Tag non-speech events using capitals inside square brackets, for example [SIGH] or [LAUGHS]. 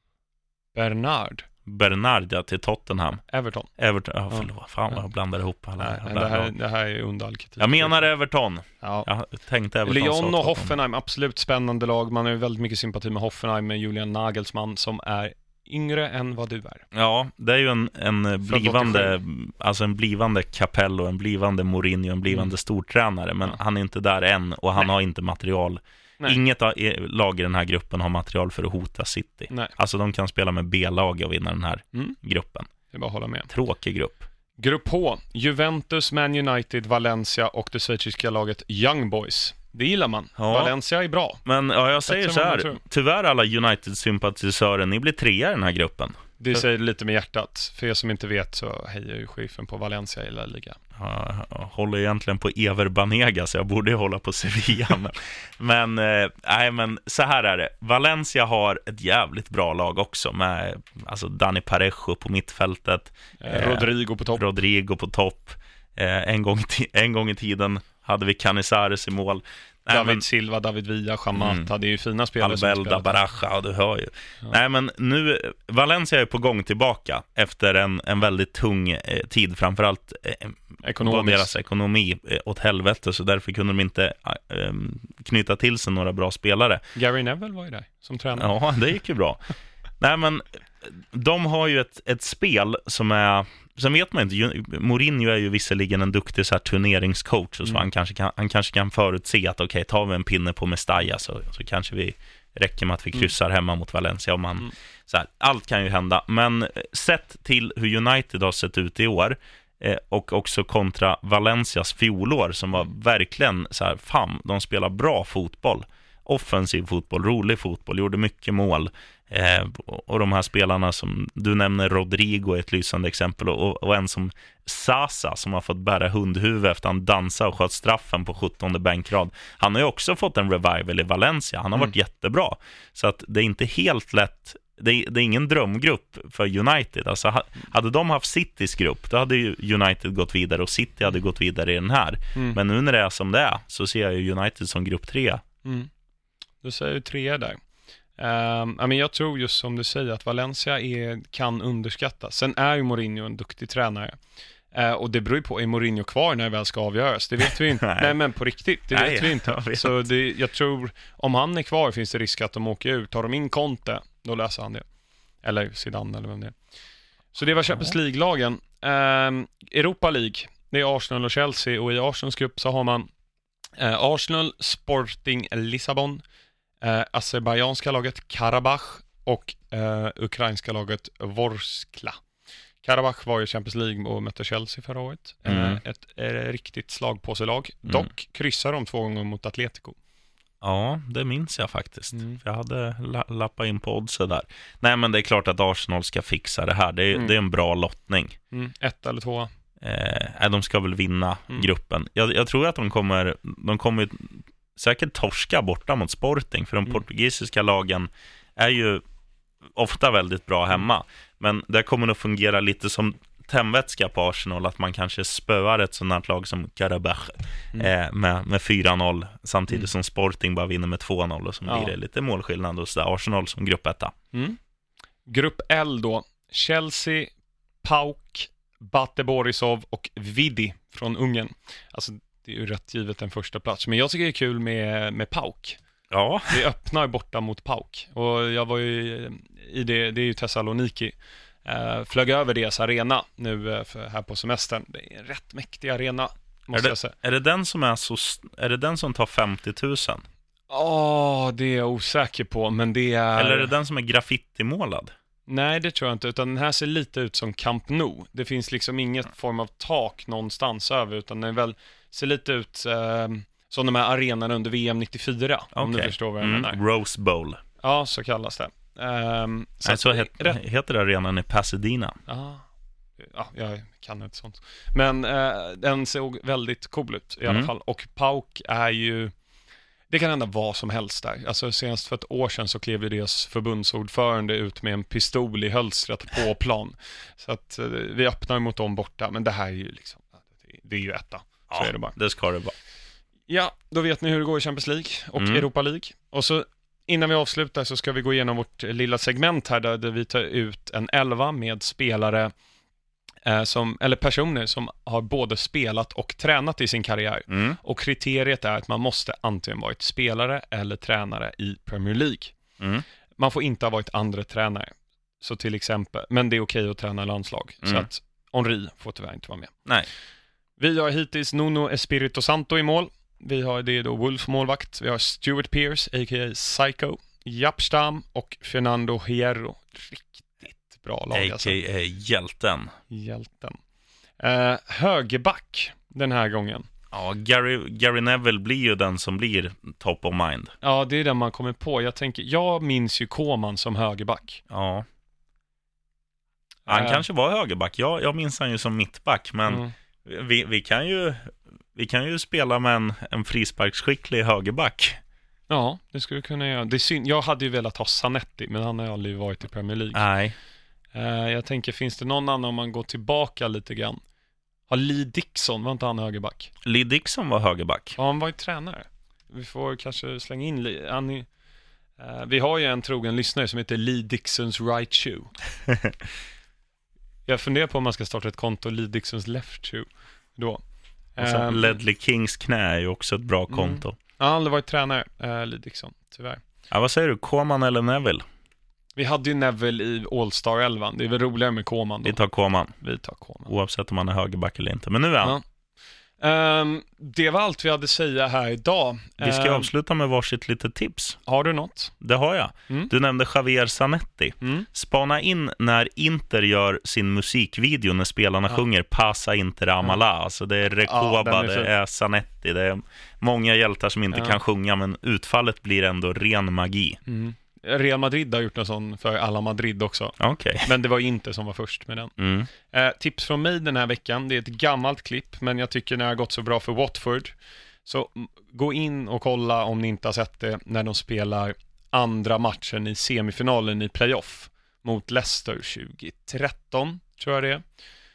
Bernard, Bernard ja, till Tottenham. Everton. Everton, ja förlåt, fan vad jag blandar ihop alla. Nej, alla det, här, det här är under all kritik. Jag menar Everton. Ja. Jag tänkte Everton Lyon och. Hoffenheim, absolut spännande lag. Man har ju väldigt mycket sympati med Hoffenheim, med Julian Nagelsmann, som är yngre än vad du är. Ja, det är ju en, en blivande, alltså en blivande Capello, en blivande Mourinho, en blivande Mm. stortränare. Men Ja. han är inte där än och han Nej. har inte material. Nej. Inget lag i den här gruppen har material för att hota City. Nej, Alltså de kan spela med B-lag och vinna den här Mm. gruppen. det är bara att hålla med. Tråkig grupp. Grupp H, Juventus, Man United, Valencia och det schweiziska laget Young Boys. Det gillar man. Ja. Valencia är bra. Men ja, jag säger Bättre så här, tyvärr alla United-sympatisörer, ni blir trea i den här gruppen. Det säger lite med hjärtat. För er som inte vet så hejar ju chefen på Valencia i La Liga. Ja, Jag håller egentligen på Ever Banega, så jag borde ju hålla på Sevilla. men, men, eh, nej, men så här är det. Valencia har ett jävligt bra lag också, med alltså Dani Parejo på mittfältet, Eh, Rodrigo på topp. Rodrigo på topp. Eh, en, gång en gång i tiden hade vi Canizares i mål. Nej, David men- Silva, David Villa, Chamata. Mm. Det är ju fina spelare Albelda. Baraja, ja, du hör ju. Ja. Nej, men nu, Valencia är på gång tillbaka efter en, en väldigt tung eh, tid, framförallt eh, Ekonomiskt. deras ekonomi eh, åt helvete, så därför kunde de inte eh, eh, knyta till sig några bra spelare. Gary Neville var ju där som tränare. Ja, det gick ju bra. [LAUGHS] Nej, men de har ju ett, ett spel som är... Sen vet man inte, Mourinho är ju visserligen en duktig så här, turneringscoach och så, Mm. han, kanske kan, han kanske kan förutse att okej, tar vi en pinne på Mestalla så, så kanske vi räcker med att vi kryssar hemma mot Valencia. Om man, Mm. så här, allt kan ju hända, men eh, sett till hur United har sett ut i år eh, och också kontra Valencias fjolår som var verkligen så här, fan, de spelar bra fotboll offensiv fotboll, rolig fotboll, gjorde mycket mål. Eh, och de här spelarna som du nämner, Rodrigo är ett lysande exempel och, och en som Sasa som har fått bära hundhuvud efter att han dansade och sköt straffen på 17 bänkrad. Han har ju också fått en revival i Valencia, han har Mm. varit jättebra. Så att det är inte helt lätt, det är, det är ingen drömgrupp för United. Alltså, ha- hade de haft Citys grupp, då hade ju United gått vidare och City hade gått vidare i den här. Mm. Men nu när det är som det är, så ser jag ju United som grupp tre. Mm. Du säger ju trea där. Ehm, men jag tror just som du säger att Valencia är, kan underskattas. Sen är ju Mourinho en duktig tränare. Eh, och det beror ju på, är Mourinho kvar när det väl ska avgöras? Det vet vi inte. [LAUGHS] Nej. Nej. men på riktigt, det Nej, vet vi inte. jag vet. Så det, jag tror, om han är kvar finns det risk att de åker ut. Tar de in Conte, då löser han det. Eller Zidane eller vem det är. Så det var Champions League-lagen. Ehm, Europa League, det är Arsenal och Chelsea och i Arsenals grupp så har man eh, Arsenal, Sporting Lissabon, eh, azerbajdzjanska laget Karabach och eh, ukrainska laget Vorskla. Karabach var ju Champions League och mötte Chelsea förra året. Mm. Eh, ett eh, riktigt slagpåselag. Mm. Dock kryssar de två gånger mot Atletico. Ja, det minns jag faktiskt. Mm. Jag hade la lappat in på oddset där. Nej, men det är klart att Arsenal ska fixa det här. Det är, Mm. det är en bra lottning. Mm. Ett eller två. Eh, de ska väl vinna Mm. gruppen. Jag, jag tror att de kommer, de kommer säkert torska borta mot Sporting, för de Mm. portugisiska lagen är ju ofta väldigt bra hemma. Men det kommer nog fungera lite som tändvätska på Arsenal, att man kanske spöar ett sådant lag som Karabach Mm. eh, med, med 4-0, samtidigt Mm. som Sporting bara vinner med 2-0 och så Ja. blir det lite målskillnad hos det Arsenal som gruppetta. Mm. Grupp L då. Chelsea, Pauk, Bate Borisov och Vidi från Ungern. Alltså, det är ju rätt givet en första plats. Men jag tycker det är kul med, med Pauk. Ja, Vi öppnar borta mot Pauk. Och jag var ju i det, det är ju Thessaloniki. Uh, flög över deras arena nu eh, för, här på semestern. Det är en rätt mäktig arena, måste det- jag säga. är det den som är så, är det den som tar 50 000? Åh, det är jag osäker på, men det är... Eller är det den som är graffitimålad? Nej, det tror jag inte, utan den här ser lite ut som Camp Nou. Det finns liksom inget form av tak någonstans över, utan den väl, ser lite ut eh, som de här arenorna under VM 94, om du förstår vad jag Mm, menar. Rose Bowl. Ja, så kallas det. Ehm, så Nej, att- så het, rätt heter arenan i Pasadena. Ja, ja, jag kan inte sånt. Men eh, den såg väldigt cool ut i alla Mm. fall. Och Pauk är ju, det kan hända vad som helst där. Alltså senast för ett år sedan så klev ju deras förbundsordförande ut med en pistol i hölstret på [LAUGHS] plan. Så att eh, vi öppnar mot dem borta, men det här är ju liksom, det är ju etta. Så är det bara. det ska det vara. Ja, då vet ni hur det går i Champions League och Mm. Europa League. Och så innan vi avslutar så ska vi gå igenom vårt lilla segment här där, vi tar ut en elva med spelare som, eller personer som har både spelat och tränat i sin karriär. Mm. Och kriteriet är att man måste antingen varit spelare eller tränare i Premier League. Mm. Man får inte ha varit andra tränare. Så till exempel, men det är okej att träna landslag. Så Mm. att Henri får tyvärr inte vara med. Nej. Vi har hittills Nuno Espirito Santo i mål. Vi har, det är då Wolf målvakt. Vi har Stuart Pearce, a.k.a. Psycho, Japp Stam och Fernando Hierro. Riktigt bra lag alltså. A.k.a. hjälten. Hjälten. Eh, högerback den här gången. Ja, Gary, Gary Neville blir ju den som blir top of mind. Ja, det är den man kommer på. Jag tänker, jag minns ju Koman som högerback. Ja. Han Eh, kanske var högerback. Jag, jag minns han ju som mittback, men mm. vi, vi, kan ju, vi kan ju spela med en, en frisparksskicklig högerback. Ja, det skulle vi kunna göra. Det är synd. Jag hade ju velat ha Zanetti, men han har ju aldrig varit i Premier League. Nej. Eh, jag tänker, finns det någon annan om man går tillbaka lite grann? Har Lee Dixon, var inte han högerback? Lee Dixon var högerback. Ja, han var ju tränare. Vi får kanske slänga in Lee. Han är, eh, vi har ju en trogen lyssnare som heter Lee Dixons right shoe. [LAUGHS] jag funderar på om man ska starta ett konto Lee Dixons left shoe då. Och sen Ehm, Ledley Kings knä är ju också ett bra Mm. konto. Han har aldrig varit tränare, eh, Lee Dixon, tyvärr. Ja, vad säger du, Koman eller Neville? Vi hade ju Neville i All-Star 11. Det är väl roligare med Koman då. Vi tar Koman, Vi tar Koman. oavsett om han är högerback eller inte. Men nu är han. Ja. Ehm, det var allt vi hade att säga här idag. Vi ska Ehm, avsluta med varsitt litet tips. Har du något? Det har jag. Mm. Du nämnde Javier Zanetti. Mm. Spana in när Inter gör sin musikvideo när spelarna Ja. sjunger Passa Inter Amala. Alltså det är Ja, Recoba, är det är Zanetti, det är många hjältar som inte Ja. kan sjunga, men utfallet blir ändå ren magi. Mm. Real Madrid har gjort en sån för alla Madrid också. Okej. Men det var inte som var först med den. Mm. Eh, tips från mig den här veckan, det är ett gammalt klipp, men jag tycker när det har gått så bra för Watford. Så gå in och kolla om ni inte har sett det, när de spelar andra matchen i semifinalen i playoff mot Leicester 2013, tror jag det är.